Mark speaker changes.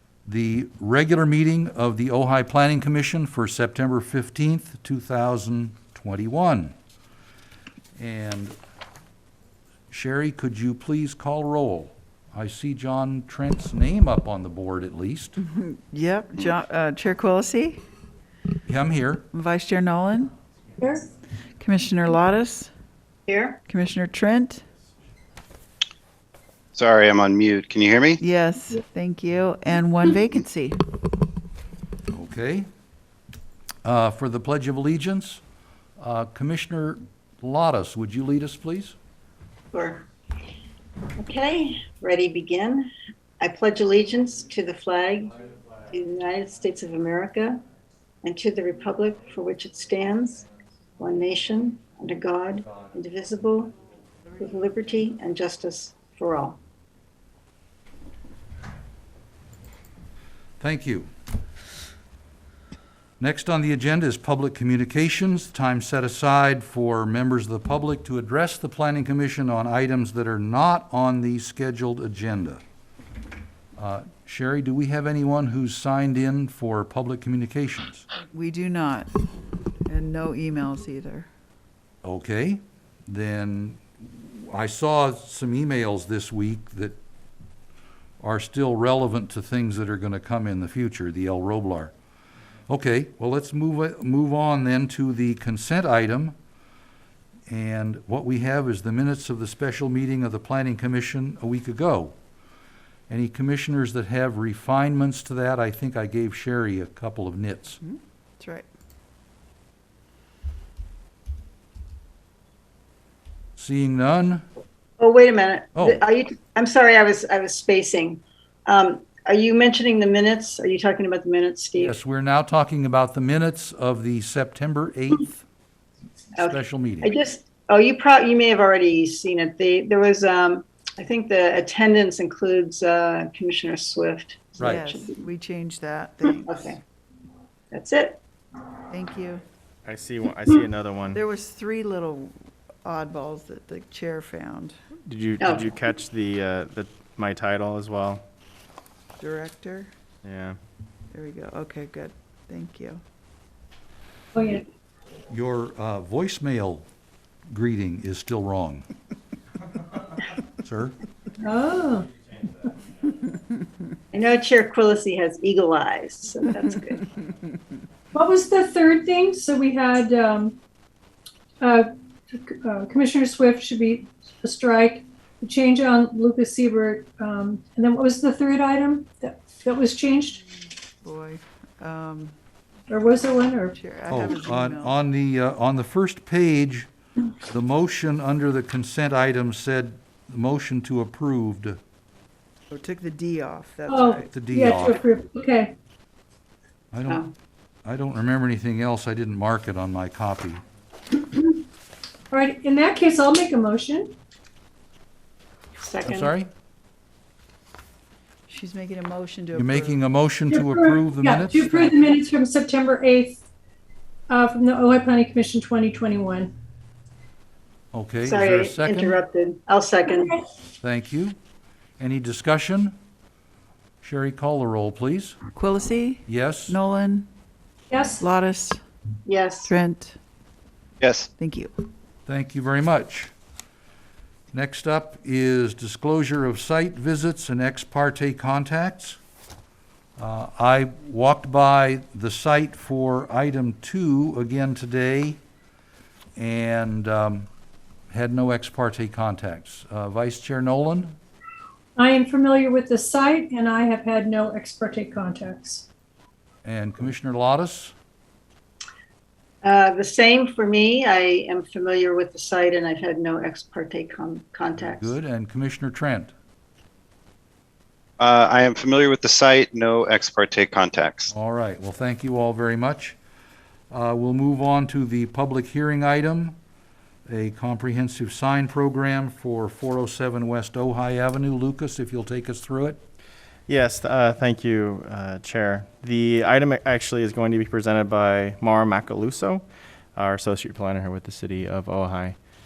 Speaker 1: the regular meeting of the Ojai Planning Commission for September 15th, 2021. And Sherry, could you please call roll? I see John Trent's name up on the board at least.
Speaker 2: Yep, Jo- uh, Chair Quilisi,
Speaker 1: I'm here.
Speaker 2: Vice Chair Nolan,
Speaker 3: Here.
Speaker 2: Commissioner Lottis,
Speaker 3: Here.
Speaker 2: Commissioner Trent.
Speaker 4: Sorry, I'm on mute. Can you hear me?
Speaker 2: Yes, thank you, and one vacancy.
Speaker 1: Okay. Uh, For the Pledge of Allegiance, uh, Commissioner Lottis, would you lead us, please?
Speaker 3: Sure. Okay, ready, begin. I pledge allegiance to the flag, to the United States of America, and to the republic for which it stands, one nation, under God, indivisible, with liberty and justice for all.
Speaker 1: Thank you. Next on the agenda is public communications, time set aside for members of the public to address the Planning Commission on items that are not on the scheduled agenda. Uh, Sherry, do we have anyone who's signed in for public communications?
Speaker 2: We do not, and no emails either.
Speaker 1: Okay, then, I saw some emails this week that are still relevant to things that are gonna come in the future, the El Roblar. Okay, well, let's move, it- move on then to the consent item. And what we have is the minutes of the special meeting of the Planning Commission a week ago. Any commissioners that have refinements to that, I think I gave Sherry a couple of nits.
Speaker 2: That's right.
Speaker 1: Seeing none,
Speaker 3: Oh, wait a minute.
Speaker 1: Oh.
Speaker 3: Are you, I'm sorry, I was, I was spacing. Um, Are you mentioning the minutes? Are you talking about the minutes, Steve?
Speaker 1: Yes, we're now talking about the minutes of the September 8th
Speaker 3: Okay.
Speaker 1: special
Speaker 3: I
Speaker 1: meeting.
Speaker 3: just, oh, you probably, you may have already seen it. They, there was, um, I think the attendance includes, uh, Commissioner Swift. So that
Speaker 1: Right.
Speaker 2: Yes,
Speaker 3: should be-
Speaker 2: we changed that, thanks.
Speaker 3: Okay. That's it.
Speaker 2: Thank you.
Speaker 5: I see one. I see another one.
Speaker 2: There was three little oddballs that the chair found.
Speaker 5: Did you
Speaker 3: Oh.
Speaker 5: did you catch the uh, the my title as well?
Speaker 2: Director,
Speaker 5: Yeah.
Speaker 2: there we go, okay, good, thank you.
Speaker 3: Oh, yeah.
Speaker 1: Your uh, voicemail greeting is still wrong. Sir?
Speaker 6: Oh,
Speaker 3: I know Chair Quillisi has eagle eyes, so that's good.
Speaker 6: What was the third thing? So we had, um, uh, uh, Commissioner Swift should be a strike, the change on Lucas Siebert, um, and then what was the third item that, that was changed?
Speaker 2: Boy, um,
Speaker 6: Or was there one, or,
Speaker 2: Chair, I
Speaker 1: Oh,
Speaker 2: have his
Speaker 1: on,
Speaker 2: email.
Speaker 1: on the, uh, on the first page, the motion under the consent item said, motion to approved,
Speaker 2: Oh, Took the D off, that's
Speaker 6: Oh.
Speaker 2: right.
Speaker 1: the D
Speaker 6: yeah, to
Speaker 1: off.
Speaker 6: approve, okay.
Speaker 1: I don't, I don't remember anything else. I didn't mark it on my copy.
Speaker 6: All right, in that case, I'll make a motion.
Speaker 3: Second.
Speaker 1: I'm sorry?
Speaker 2: She's making a motion to
Speaker 1: You're
Speaker 2: approve.
Speaker 1: making a motion to approve the
Speaker 6: yeah,
Speaker 1: minutes?
Speaker 6: To approve the minutes from September eighth, uh, from the Ojai Planning Commission twenty twenty-one.
Speaker 1: Okay, is there a
Speaker 3: Sorry,
Speaker 1: second?
Speaker 3: interrupted. I'll second.
Speaker 1: Thank you. Any discussion? Sherry, call the roll, please.
Speaker 2: Quilisi,
Speaker 1: Yes?
Speaker 2: Nolan,
Speaker 6: Yes,
Speaker 2: Lottis,
Speaker 3: Yes.
Speaker 2: Trent,
Speaker 4: Yes.
Speaker 2: thank you.
Speaker 1: Thank you very much. Next up is disclosure of site visits and ex parte contacts. Uh, I walked by the site for item two again today and um, had no ex parte contacts. Uh, Vice Chair Nolan?
Speaker 6: I am familiar with the site and I have had no ex parte contacts.
Speaker 1: And Commissioner Lottis?
Speaker 3: Uh, The same for me. I am familiar with the site and I've had no ex parte con- contacts.
Speaker 1: Good. And Commissioner Trent?
Speaker 4: Uh, I am familiar with the site. No ex parte contacts.
Speaker 1: All right, well, thank you all very much. Uh, We'll move on to the public hearing item, a comprehensive sign program for 407 West Ojai Avenue. Lucas, if you'll take us through it.
Speaker 5: Yes. Uh, thank you, uh, Chair. The item actually is going to be presented by Mara Macaluso, our associate planner here with the City of Ojai.